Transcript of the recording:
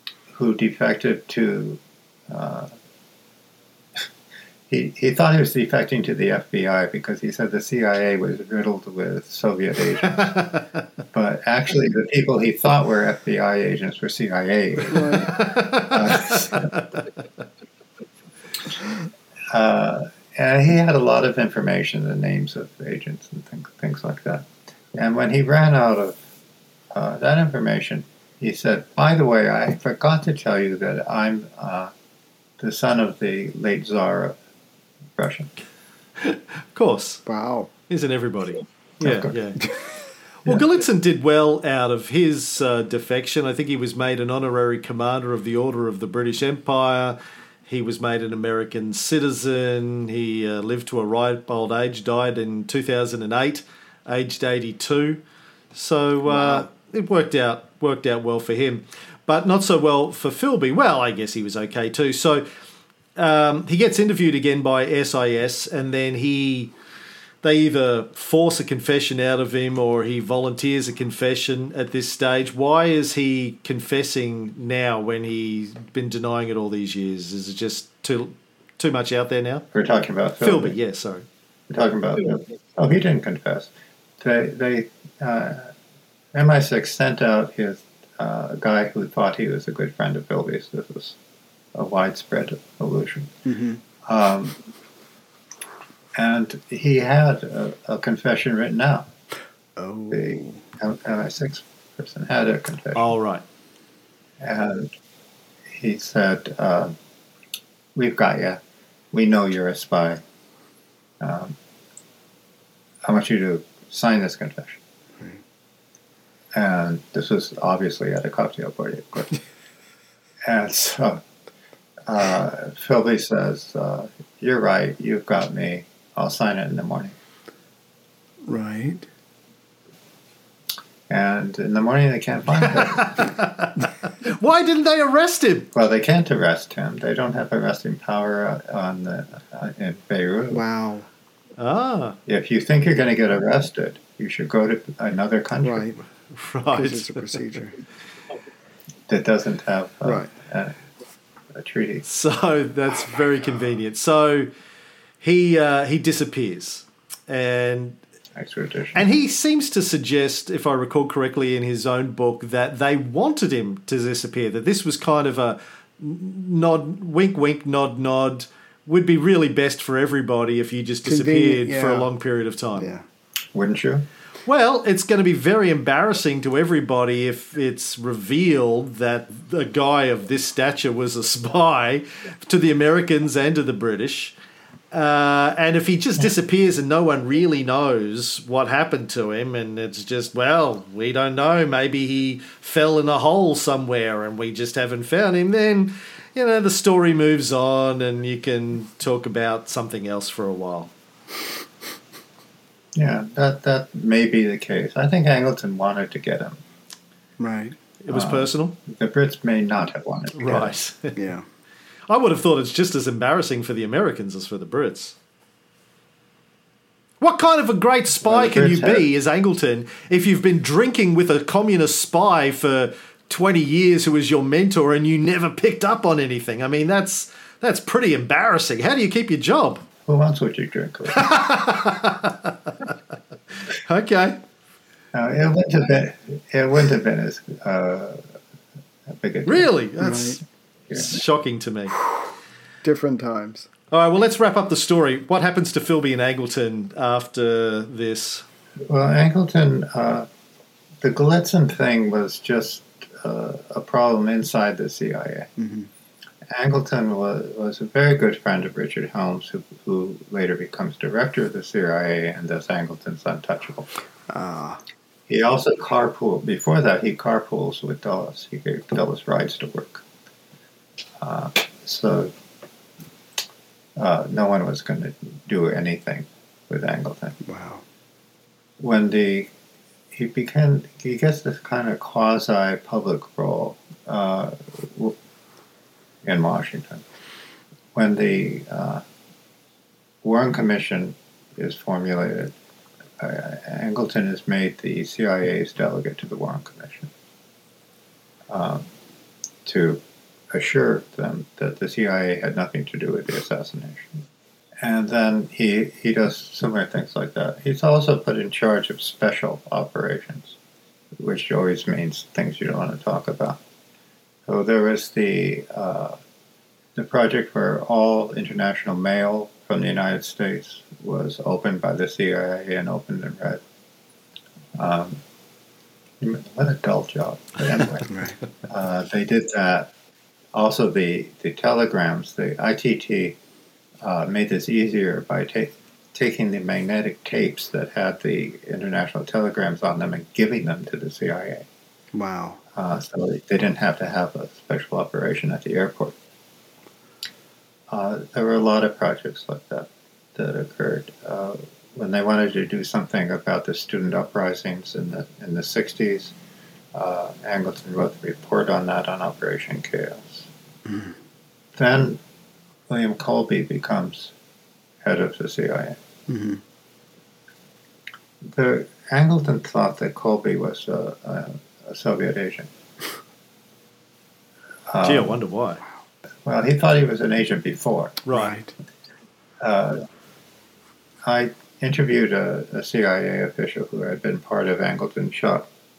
who defected to. Uh, he, he thought he was defecting to the FBI because he said the CIA was riddled with Soviet agents. but actually, the people he thought were FBI agents were CIA agents. Uh, uh, and he had a lot of information, the names of agents and things, things like that. And when he ran out of uh, that information, he said, "By the way, I forgot to tell you that I'm uh, the son of the late Tsar Russia." Of course. Wow. Isn't everybody? Yeah, course. yeah. Well, Golitsyn did well out of his uh, defection. I think he was made an honorary commander of the Order of the British Empire. He was made an American citizen. He uh, lived to a ripe old age, died in 2008, aged 82. So uh, it worked out worked out well for him, but not so well for Philby. Well, I guess he was okay too. So um, he gets interviewed again by SIS, and then he they either force a confession out of him or he volunteers a confession at this stage. Why is he confessing now when he's been denying it all these years? Is it just too too much out there now? We're talking about Philby, Philby. yeah, sorry. We're talking about Oh, he didn't confess. They they uh, MI6 sent out his uh, guy who thought he was a good friend of Philby's. This was a widespread illusion. Um, and he had a, a confession written out. Oh. The M- MI6 person had a confession. All right. And he said, uh, We've got you. We know you're a spy. Um, I want you to sign this confession. And this was obviously at a cocktail party, of course. and so uh, Philby says, uh, You're right. You've got me. I'll sign it in the morning. Right. And in the morning, they can't find him. Why didn't they arrest him? Well, they can't arrest him. They don't have arresting power uh, on the uh, in Beirut. Wow. Ah, If you think you're going to get arrested, you should go to another country Right. right. Because it's a procedure. that doesn't have uh, Right. A, a treaty. So that's very convenient. So he uh, he disappears, and Extradition. and he seems to suggest, if I recall correctly, in his own book, that they wanted him to disappear. That this was kind of a nod, wink, wink, nod, nod. Would be really best for everybody if you just disappeared Convenient, for a long period of time. Yeah. Wouldn't you? Well, it's going to be very embarrassing to everybody if it's revealed that a guy of this stature was a spy to the Americans and to the British. Uh, and if he just disappears and no one really knows what happened to him, and it's just, well, we don't know, maybe he fell in a hole somewhere and we just haven't found him, then, you know, the story moves on and you can talk about something else for a while. Yeah, that that may be the case. I think Angleton wanted to get him. Right. It was um, personal? The Brits may not have wanted to get him. Right. Yeah. I would have thought it's just as embarrassing for the Americans as for the Brits. What kind of a great spy Well, the can you Brits be as Angleton if you've been drinking with a communist spy for 20 years who was your mentor and you never picked up on anything? I mean, that's that's pretty embarrassing. How do you keep your job? Who wants what you drink? Okay. Uh, it wouldn't have been. It wouldn't have been as uh, big a deal. Really? That's Yeah. shocking to me. Different times. All right, well, let's wrap up the story. What happens to Philby and Angleton after this? Well, Angleton, uh, the Golitsyn thing was just uh, a problem inside the CIA. Angleton was, was a very good friend of Richard Helms, who, who later becomes director of the CIA, and thus Angleton's untouchable. Ah. He also carpooled, before that, he carpools with Dulles. He gave Dulles rides to work. Uh, so uh, no one was going to do anything with Angleton wow. when the he began he gets this kind of quasi public role uh, in Washington when the uh, Warren Commission is formulated. Uh, Angleton is made the CIA's delegate to the Warren Commission um, to assure them that the CIA had nothing to do with the assassination. And then he, he does similar things like that. He's also put in charge of special operations, which always means things you don't want to talk about. So there was the uh, the project where all international mail from the United States was opened by the CIA and opened and read. Um, what a dull job. But anyway, Right. uh, they did that. Also, the, the telegrams, the ITT, uh, made this easier by ta- taking the magnetic tapes that had the international telegrams on them and giving them to the CIA. Wow. Uh, so they didn't have to have a special operation at the airport. Uh, there were a lot of projects like that that occurred. Uh, when they wanted to do something about the student uprisings in the in the 60s, uh, Angleton wrote the report on that on Operation Chaos. Then William Colby becomes head of the CIA. hmm the Angleton thought that Colby was a, a, a Soviet agent. Gee, I Um, wonder why. well, he thought he was an agent before. Right. Uh, I interviewed a, a CIA official who had been part of Angleton's shop,